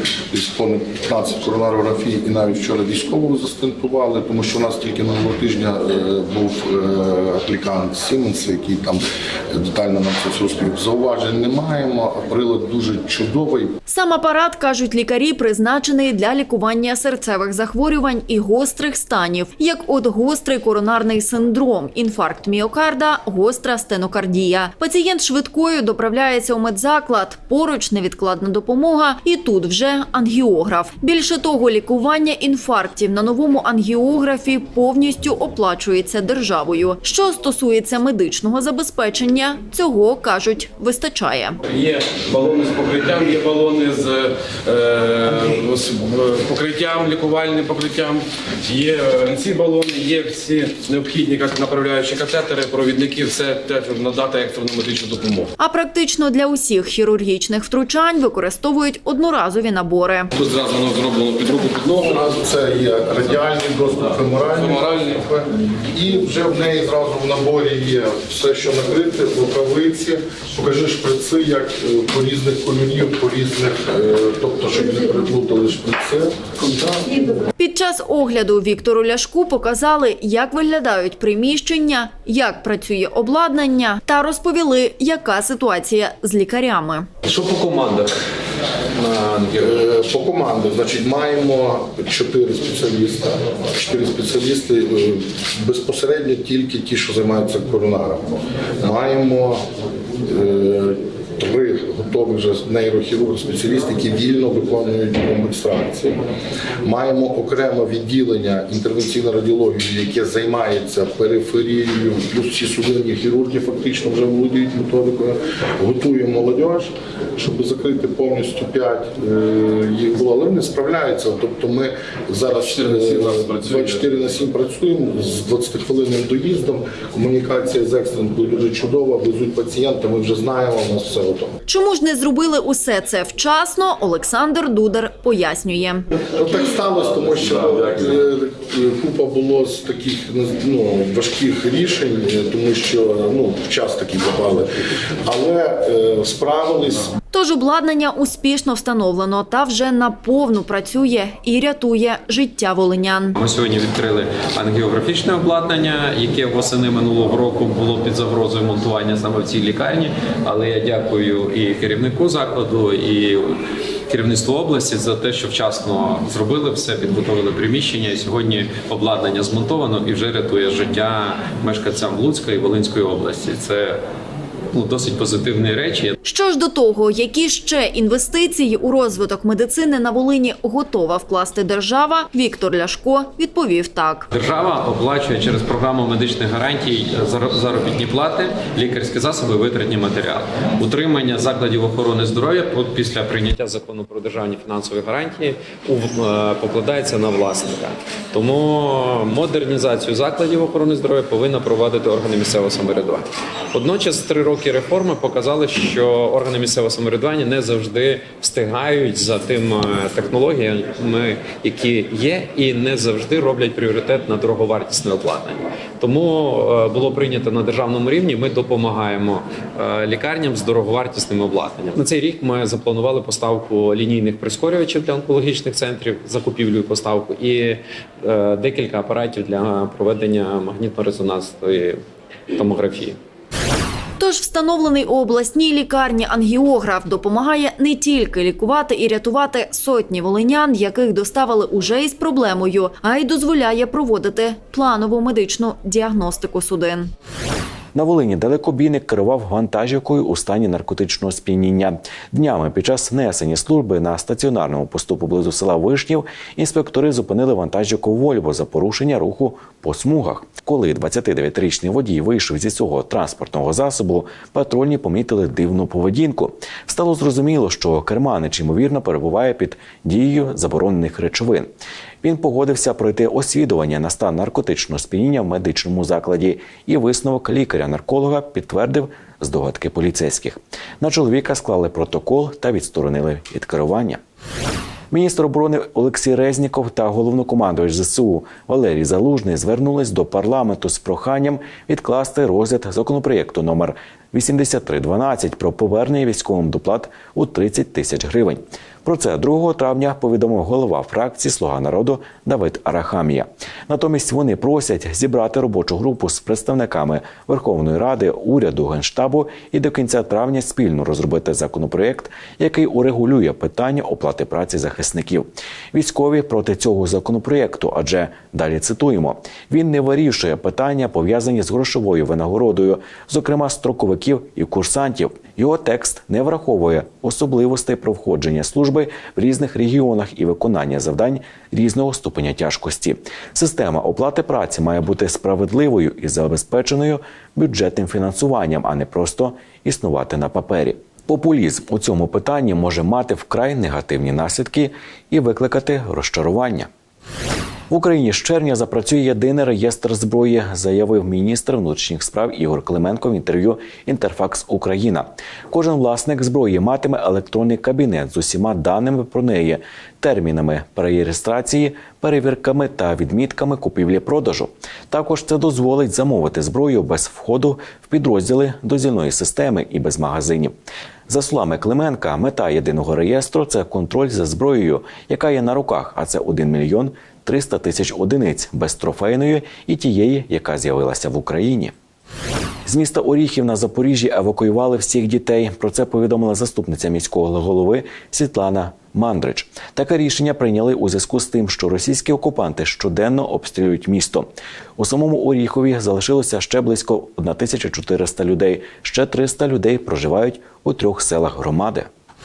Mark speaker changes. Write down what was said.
Speaker 1: десь понад 15 коронарографій і навіть вчора військового застентували, тому що у нас тільки минулого тижня е, був е, аплікант Siemens, який там детально нам це розповів. Зауважень не маємо, прилад дуже чудовий.
Speaker 2: Сам апарат, кажуть лікарі, призначений для лікування серцевих захворювань і гострих станів, як от гострий коронарний синдром, інфаркт міокарда, гостра стенокардія. Пацієнт швидкою доправляється у медзаклад. Поруч невідкладна допомога, і тут вже ангіограф. Більше того, лікування інфарктів на новому ангіографі повністю оплачується державою. Що стосується медичного забезпечення, цього кажуть вистачає.
Speaker 3: Є балони з покриттям, є балони з, е, з покриттям, лікувальним покриттям, є е, ці балони, є всі необхідні як направляючі катетери, провідники, все те, надати екстрену медичну допомогу.
Speaker 2: А практично для усіх хірургічних втручань використовують одноразові набори.
Speaker 3: Тут зразу воно зроблено під руку, під ногу.
Speaker 1: Зразу це є радіальний доступ, феморальний.
Speaker 3: Феморальний.
Speaker 1: І вже в неї зразу в наборі є все, що накрите, рукавиці, покажи шприци, як е, по різних кольорів, по різних, е, тобто, щоб не переплутали шприци.
Speaker 2: Під час огляду Віктору Ляшку показали, як виглядають приміщення, як працює обладнання, та розповіли, яка ситуація з лікарями.
Speaker 4: Що по командах?
Speaker 1: Е, По команду, значить, маємо чотири спеціаліста. Чотири спеціалісти е, безпосередньо тільки ті, що займаються коронаром. Маємо е, три готових вже нейрохірурги спеціалісти, які вільно виконують екстракції. Маємо окреме відділення інтервенційної радіології, яке займається периферією, плюс всі судинні хірурги фактично вже володіють методикою. Готуємо молодь, щоб закрити повністю п'ять е, їх було, але вони справляються. Тобто ми зараз
Speaker 3: 24 на 7
Speaker 1: е,
Speaker 3: працюємо.
Speaker 1: 24 на 7 працюємо з 20 хвилинним доїздом. Комунікація з екстренкою дуже чудова. Везуть пацієнта. Ми вже знаємо. У нас все готове.
Speaker 2: Чому ж не зробили усе це вчасно? Олександр Дудар пояснює.
Speaker 1: Ну так сталося, тому що купа було з таких ну, важких рішень, е, тому що ну, в час такий попали. Але е, справились.
Speaker 2: Тож обладнання успішно встановлено та вже наповну працює і рятує життя волинян.
Speaker 4: Ми сьогодні відкрили ангіографічне обладнання, яке восени минулого року було під загрозою монтування саме в цій лікарні. Але я дякую і керівнику закладу, і керівництву області за те, що вчасно зробили все, підготовили приміщення. І сьогодні обладнання змонтовано і вже рятує життя мешканцям Луцької і Волинської області. Це ну, досить позитивні речі.
Speaker 2: Що ж до того, які ще інвестиції у розвиток медицини на Волині готова вкласти держава, Віктор Ляшко відповів так.
Speaker 4: Держава оплачує через програму медичних гарантій заробітні плати, лікарські засоби, витратні матеріали. Утримання закладів охорони здоров'я після прийняття закону про державні фінансові гарантії е, покладається на власника. Тому модернізацію закладів охорони здоров'я повинна проводити органи місцевого самоврядування. Водночас три роки реформи показали, що органи місцевого самоврядування не завжди встигають за тим е, технологіями, які є, і не завжди роблять пріоритет на дороговартісне обладнання. Тому е, було прийнято на державному рівні. Ми допомагаємо е, лікарням з дороговартісним обладнанням. На цей рік ми запланували поставку лінійних прискорювачів для онкологічних центрів, закупівлю і поставку, і декілька апаратів для проведення магнітно-резонансної томографії.
Speaker 2: Тож встановлений у обласній лікарні ангіограф допомагає не тільки лікувати і рятувати сотні волинян, яких доставили уже із проблемою, а й дозволяє проводити планову медичну діагностику судин.
Speaker 5: На Волині далекобійник керував вантажівкою у стані наркотичного сп'яніння. Днями під час несення служби на стаціонарному посту поблизу села Вишнів інспектори зупинили вантажівку Вольво за порушення руху по смугах. Коли 29-річний водій вийшов зі цього транспортного засобу, патрульні помітили дивну поведінку. Стало зрозуміло, що керманич ймовірно перебуває під дією заборонених речовин. Він погодився пройти освідування на стан наркотичного сп'яніння в медичному закладі, і висновок лікаря-нарколога підтвердив здогадки поліцейських. На чоловіка склали протокол та відсторонили від керування. Міністр оборони Олексій Резніков та головнокомандувач ЗСУ Валерій Залужний звернулись до парламенту з проханням відкласти розгляд законопроєкту номер 8312 про повернення військовим доплат у 30 тисяч гривень. Про це 2 травня повідомив голова фракції Слуга народу Давид Арахамія. Натомість вони просять зібрати робочу групу з представниками Верховної Ради, уряду, генштабу і до кінця травня спільно розробити законопроєкт, який урегулює питання оплати праці захисників. Військові проти цього законопроєкту, адже далі цитуємо: він не вирішує питання пов'язані з грошовою винагородою, зокрема строковиків і курсантів. Його текст не враховує особливостей про входження служби в різних регіонах і виконання завдань різного ступеня тяжкості. Система оплати праці має бути справедливою і забезпеченою бюджетним фінансуванням, а не просто існувати на папері. Популізм у цьому питанні може мати вкрай негативні наслідки і викликати розчарування. В Україні з червня запрацює єдиний реєстр зброї, заявив міністр внутрішніх справ Ігор Клименко в інтерв'ю Інтерфакс Україна. Кожен власник зброї матиме електронний кабінет з усіма даними про неї, термінами перереєстрації, перевірками та відмітками купівлі-продажу. Також це дозволить замовити зброю без входу в підрозділи дозвільної системи і без магазинів. За словами Клименка, мета єдиного реєстру це контроль за зброєю, яка є на руках, а це 1 мільйон 300 тисяч одиниць без трофейної і тієї, яка з'явилася в Україні. З міста Оріхів на Запоріжжі евакуювали всіх дітей. Про це повідомила заступниця міського голови Світлана Мандрич. Таке рішення прийняли у зв'язку з тим, що російські окупанти щоденно обстрілюють місто. У самому Оріхові залишилося ще близько 1400 людей. Ще 300 людей проживають у трьох селах громади.